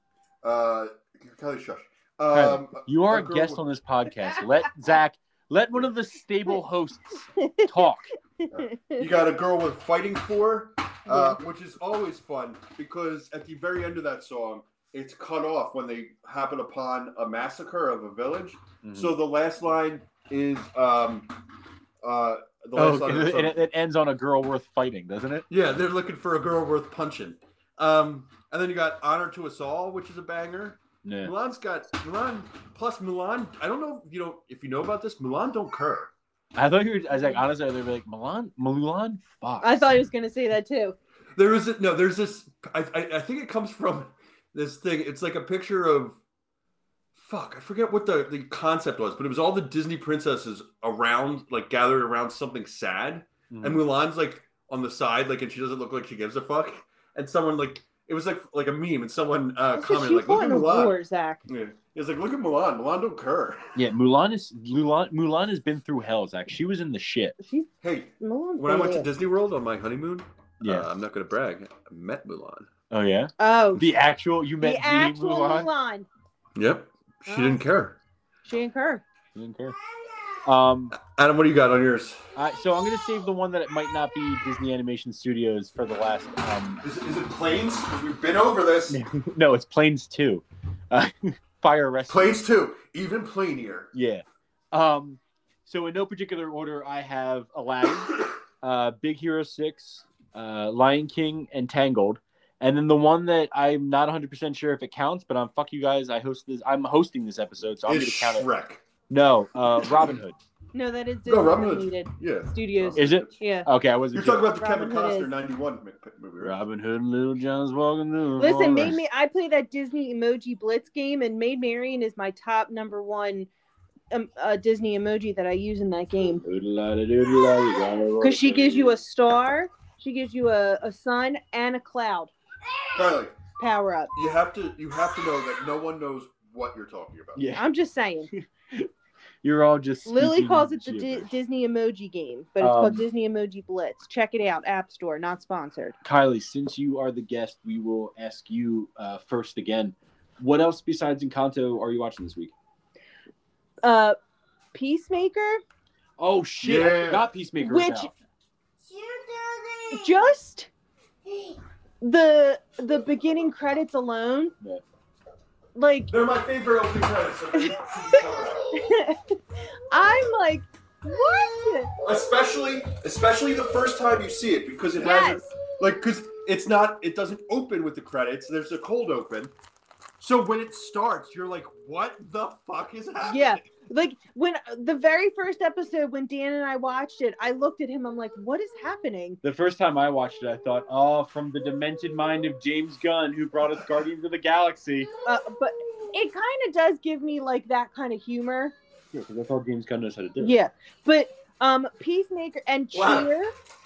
uh, Kelly Shush. Um, You are A a girl guest with- on this podcast. Let Zach, let one of the stable hosts talk. you got a girl with fighting for, uh, which is always fun because at the very end of that song, it's cut off when they happen upon a massacre of a village. So the last line is um, uh, the Oh, last line. of the and song- it, it ends on a girl worth fighting, doesn't it? Yeah, they're looking for a girl worth punching. Um, and then you got Honor to Us All, which is a banger. No. Milan's got Milan plus Milan. I don't know if you know if you know about this. Milan don't cur. I thought you were, I was like, honestly, they were like, Milan, Mulan Fox. I thought he was going to say that too. There is a, no. There's this. I, I I think it comes from this thing. It's like a picture of. Fuck, I forget what the, the concept was, but it was all the Disney princesses around, like gathered around something sad. Mhm. and Mulan's like on the side, like, and she doesn't look like she gives a fuck. And someone like it was like like a meme, and someone uh, That's 'cause commented like, she's "Look at going to Mulan." war, Zach. Yeah. It's like, "Look at Mulan. Mulan don't cur." yeah, Mulan is Mulan, Mulan has been through hell, Zach. She was in the shit. She's Hey, Mulan's when I went to gonna- Disney World on my honeymoon, Yeah. uh, I'm not gonna brag. I met Mulan. oh yeah. Oh, The actual you met the the actual Mulan. Mulan. Yep, she didn't care. She and her. You didn't care. Um, Adam, what do you got on yours? I, Uh, so I'm gonna save the one that it might not be Disney Animation Studios for the last. Um, Is, is it planes? We've been over this. no, it's Planes Two, uh, Fire Rescue. Planes too, even planier. Yeah. Um, so in no particular order, I have Aladdin, uh, Big Hero Six, uh, Lion King, and Tangled. And then the one that I'm not 100% sure if it counts, but I'm fuck you guys. I host this. I'm hosting this episode, so I'm Is gonna count it. Shrek? No, uh, Robin Hood. No, that is No, Disney Robin Hood. animated Yeah. studios. Is it? Yeah. Okay, I wasn't. You're talking sure. about the Robin Kevin Hood Costner is- '91 movie, right? Robin Hood, and Little John's walking through. the Listen, made forest. me. I play that Disney emoji blitz game, and Maid Marian is my top number one um, uh, Disney emoji that I use in that game because Because she gives you a star, she gives you a, a sun, and a cloud Carly, power up. you have to you have to know that no one knows what you're talking about. Yeah, I'm just saying. you're all just. Lily speaking calls it the Di- gibberish. Disney emoji game, but it's called Um, Disney Emoji Blitz. Check it out, App Store, not sponsored. Kylie, since you are the guest, we will ask you uh, first again. What else besides Encanto are you watching this week? Uh, Peacemaker. Oh shit! I Yeah. forgot Peacemaker Which- was out. just the the beginning credits alone Yeah. like They're my favorite opening credits. i'm like what especially especially the first time you see it because it yes hasn't like because it's not it doesn't open with the credits. There's a cold open. So when it starts, you're like, what the fuck is happening? yeah like when the very first episode when dan and i watched it i looked at him i'm like what is happening The first time I watched it, I thought, "Oh, from the demented mind of James Gunn, who brought us Guardians of the Galaxy." uh, but it kind of does give me like that kind of humor Yeah, because that's all James Gunn knows how to do. yeah but um peacemaker and cheer Wow.